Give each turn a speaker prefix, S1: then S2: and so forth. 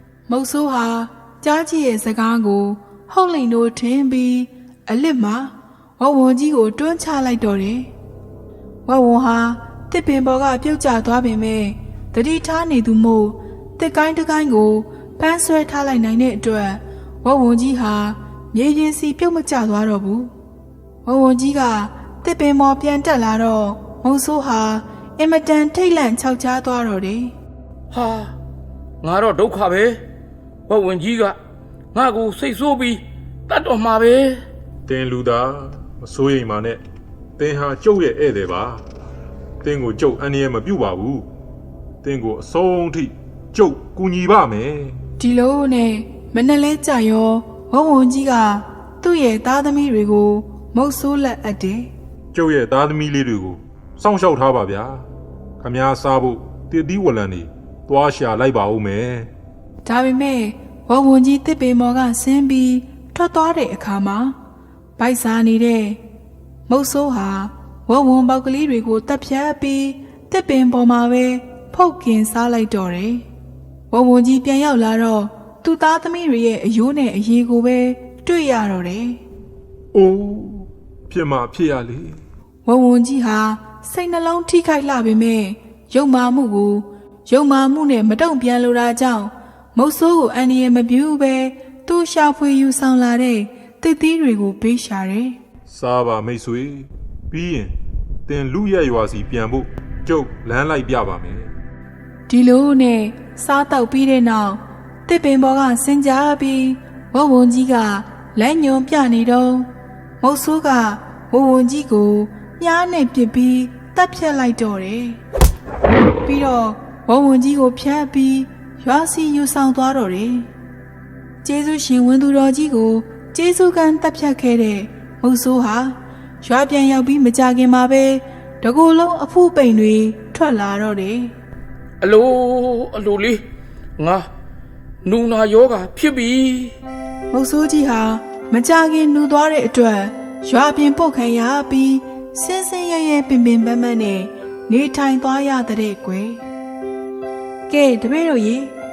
S1: မုတ်ဆိုးဟာကြားကြည့်ရဲ့စကားကိုဟုတ်လိန်တို့ထင်ပြီးအလစ်မှာဝဝွန်ကြီးကိုတွန်းချလိုက်တော့တယ်ဝဝွန်ဟာတစ်ပင်ပေါ်ကပြုတ်ကျသွားပေမဲ့တတိထားနေသူမို့တစ်ကိုင်းတစ်ကိုင်းကိုပန်းဆွဲထားလိုက်နိုင်တဲ့အတွက်ဝဝွန်ကြီးဟာမြေပြင်စီပြုတ်မကျသွားတော့ဘူးဝဝွန်ကြီးကတစ်ပင်ပေါ်ပြန်တက်လာတော့မုံဆိုးဟာ အင်မတန်ထိတ်လန့်ခြောက်ခြားသွားတော့တယ်
S2: ဟာငါတော့ဒုက္ခပဲဘဝင်ကြီးကငါ့ကိုစိတ်ဆိုးပြီးတတ်တော်မှာပဲ
S3: တင်လူသားမစိုးရိမ်ပါနဲ့တင်ဟာကျုပ်ရဲ့ဧည့်သည်ပါတင်ကိုကျုပ်အန္တရာယ်မပြုတ်ပါဘူးတင်ကိုအဆုံးထိကျုပ်ကူညီပါမယ်
S1: ဒီလိုနဲ့မနဲ့လဲကြရောဝုံဝုံကြီးကသူ့ရဲ့သားသမီးတွေကိုမုတ်ဆိုးလက်အပ်တယ်
S3: ကျုပ်ရဲ့သားသမီးလေးတွေကိုစောင့်ရှောက်ထားပါဗျာ ခမားစားဖို့တည်သီးဝလံနေသွားရှာလိုက်ပါဦးမယ်။
S1: ဒါပေမဲ့ဝုံဝုံကြီးတစ်ပင်မော်ကဆင်းပြီးထွက်သွားတဲ့အခါမှာဗိုက်စားနေတဲ့မုတ်ဆိုးဟာဝုံဝုံပေါက်ကလေးတွေကိုတက်ဖြတ်ပြီးတစ်ပင်ပေါ်မှာပဲဖုတ်ကင်စားလိုက်တော့တယ်။ဝုံဝုံကြီးပြန်ရောက်လာတော့သူ့သားသမီးတွေရဲ့အယိုးနဲ့အရေးကိုပဲတွေ့ရတော့တယ်။
S3: အိုးဖြစ်မှဖြစ်ရလေ
S1: ဝုံဝုံကြီးဟာ စိတ်နှလုံးထိခိုက်လှပေမဲ့ယုံမာမှုကိုယုံမာမှုနဲ့မတုံ့ပြန်လိုတာကြောင့်မုတ်ဆိုးကိုအန်ဒီရဲ့မပြူပဲသူ့ရှာဖွေယူဆောင်လာတဲ့တစ်သီးတွေကိုပေးရှာတယ်
S3: စားပါမိတ်ဆွေပြီးရင်တင်လူရက်ရွာစီပြန်ဖို့ကျုပ်လမ်းလိုက်ပြပါမယ်။
S1: ဒီလိုနဲ့စားတောက်ပြီးတဲ့နောက်တစ်ပင်ပေါ်ကဆင်းကြပြီးဝုံဝုံကြီးကလမ်းညွန်ပြနေတော့မုတ်ဆိုးကဝုံဝုံကြီးကို မြားနဲ့ပစ်ပြီးတပ်ဖြတ်လိုက်တော့တယ်။ပြီးတော့ဝုံဝုံကြီးကိုဖျက်ပြီးရွာစီယူဆောင်သွားတော့တယ်။ကျေးဇူးရှင်ဝန်သူတော်ကြီးကိုကျေးဇူးကမ်းတပ်ဖြတ်ခဲ့တဲ့မုတ်ဆိုးဟာရွာပြန်ရောက်ပြီးမကြခင်မှာပဲတကူလုံးအဖုပိန်တွေထွက်လာတော့တယ်
S2: အလိုအလိုလေးငါနူနာယောဂါဖြစ်ပြီ။
S1: မုတ်ဆိုးကြီးဟာမကြခင်နှူသွားတဲ့အတွက်ရွာပြင်ပုတ်ခံရပြီး စင်းစင်းရဲရဲပင်ပင်ပန်းပန်းနဲ့နေထိုင်သွားရတဲ့ကွယ်။ကဲတပည့်တို့ရေ